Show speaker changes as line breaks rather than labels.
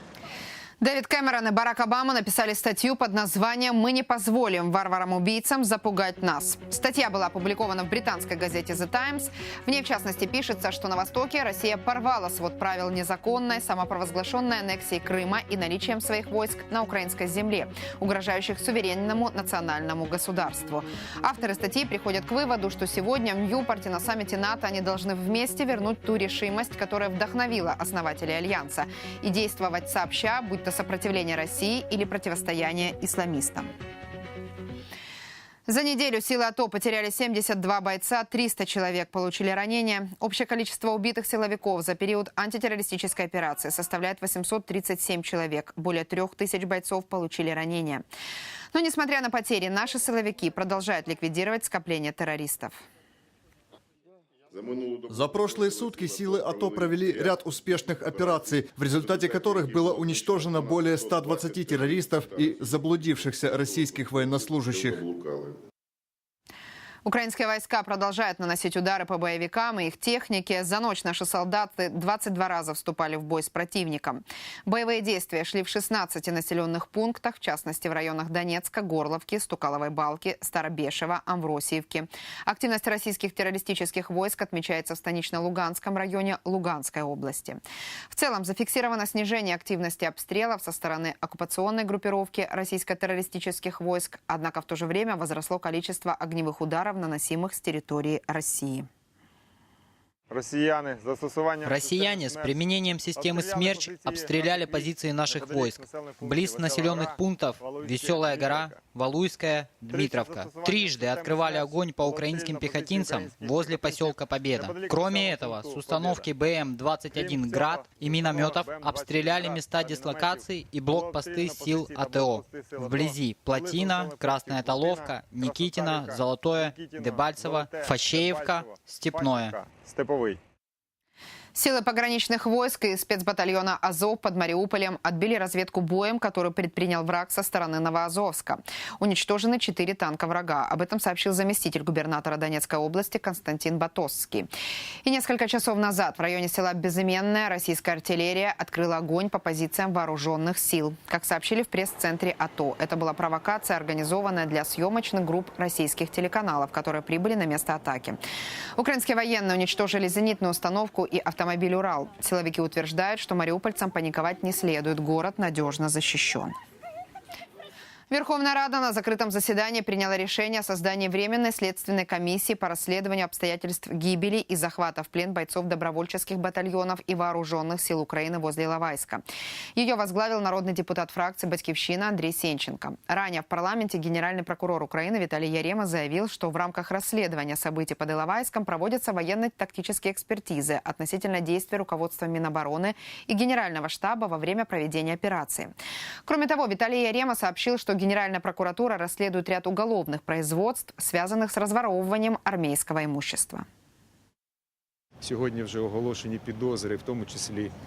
Дэвид Кэмерон и Барак Обама написали статью под названием «Мы не позволим варварам-убийцам запугать нас». Статья была опубликована в британской газете «The Times». В ней, в частности, пишется, что на Востоке Россия порвала свод правил незаконной, самопровозглашенной аннексией Крыма и наличием своих войск на украинской земле, угрожающих суверенному национальному государству. Авторы статьи приходят к выводу, что сегодня в Ньюпорте на саммите НАТО они должны вместе вернуть ту решимость, которая вдохновила основателей Альянса, и действовать сообща, будь то сопротивление России или противостояние исламистам. За неделю силы АТО потеряли 72 бойца, 300 человек получили ранения. Общее количество убитых силовиков за период антитеррористической операции составляет 837 человек. Более 3000 бойцов получили ранения. Но, несмотря на потери, наши силовики продолжают ликвидировать скопление террористов.
За прошлые сутки силы АТО провели ряд успешных операций, в результате которых было уничтожено более 120 террористов и заблудившихся российских военнослужащих.
Украинские войска продолжают наносить удары по боевикам и их технике. За ночь наши солдаты 22 раза вступали в бой с противником. Боевые действия шли в 16 населенных пунктах, в частности в районах Донецка, Горловки, Стукаловой Балки, Старобешева, Амвросиевки. Активность российских террористических войск отмечается в станично-Луганском районе Луганской области. В целом зафиксировано снижение активности обстрелов со стороны оккупационной группировки российско-террористических войск, однако в то же время возросло количество огневых ударов наносимых с территории России.
Россияне,
с применением системы «Смерч» обстреляли позиции наших войск. Близ населенных пунктов Веселая гора, Валуйская, Дмитровка. Трижды открывали огонь по украинским пехотинцам возле поселка Победа. Кроме этого, с установки БМ-21 «Град» и минометов обстреляли места дислокаций и блокпосты сил АТО. Вблизи Плотина, Красная Толовка, Никитина, Золотое, Дебальцево, Фащеевка, Степное.
Степовий.
Силы пограничных войск и спецбатальона «Азов» под Мариуполем отбили разведку боем, который предпринял враг со стороны Новоазовска. Уничтожены четыре танка врага. Об этом сообщил заместитель губернатора Донецкой области Константин Батосский. И несколько часов назад в районе села Безыменная российская артиллерия открыла огонь по позициям вооруженных сил. Как сообщили в пресс-центре АТО, это была провокация, организованная для съемочных групп российских телеканалов, которые прибыли на место атаки. Украинские военные уничтожили зенитную установку и автомобиль «Урал». Силовики утверждают, что мариупольцам паниковать не следует. Город надежно защищен. Верховная Рада на закрытом заседании приняла решение о создании Временной следственной комиссии по расследованию обстоятельств гибели и захвата в плен бойцов добровольческих батальонов и вооруженных сил Украины возле Иловайска. Ее возглавил народный депутат фракции «Батьковщина» Андрей Сенченко. Ранее в парламенте генеральный прокурор Украины Виталий Ярема заявил, что в рамках расследования событий под Иловайском проводятся военно-тактические экспертизы относительно действий руководства Минобороны и Генерального штаба во время проведения операции. Кроме того, Виталий Ярема сообщил, что Генеральная прокуратура расследует ряд уголовных производств, связанных с разворовыванием армейского имущества.
Сегодня уже оголошені підозри, в том числе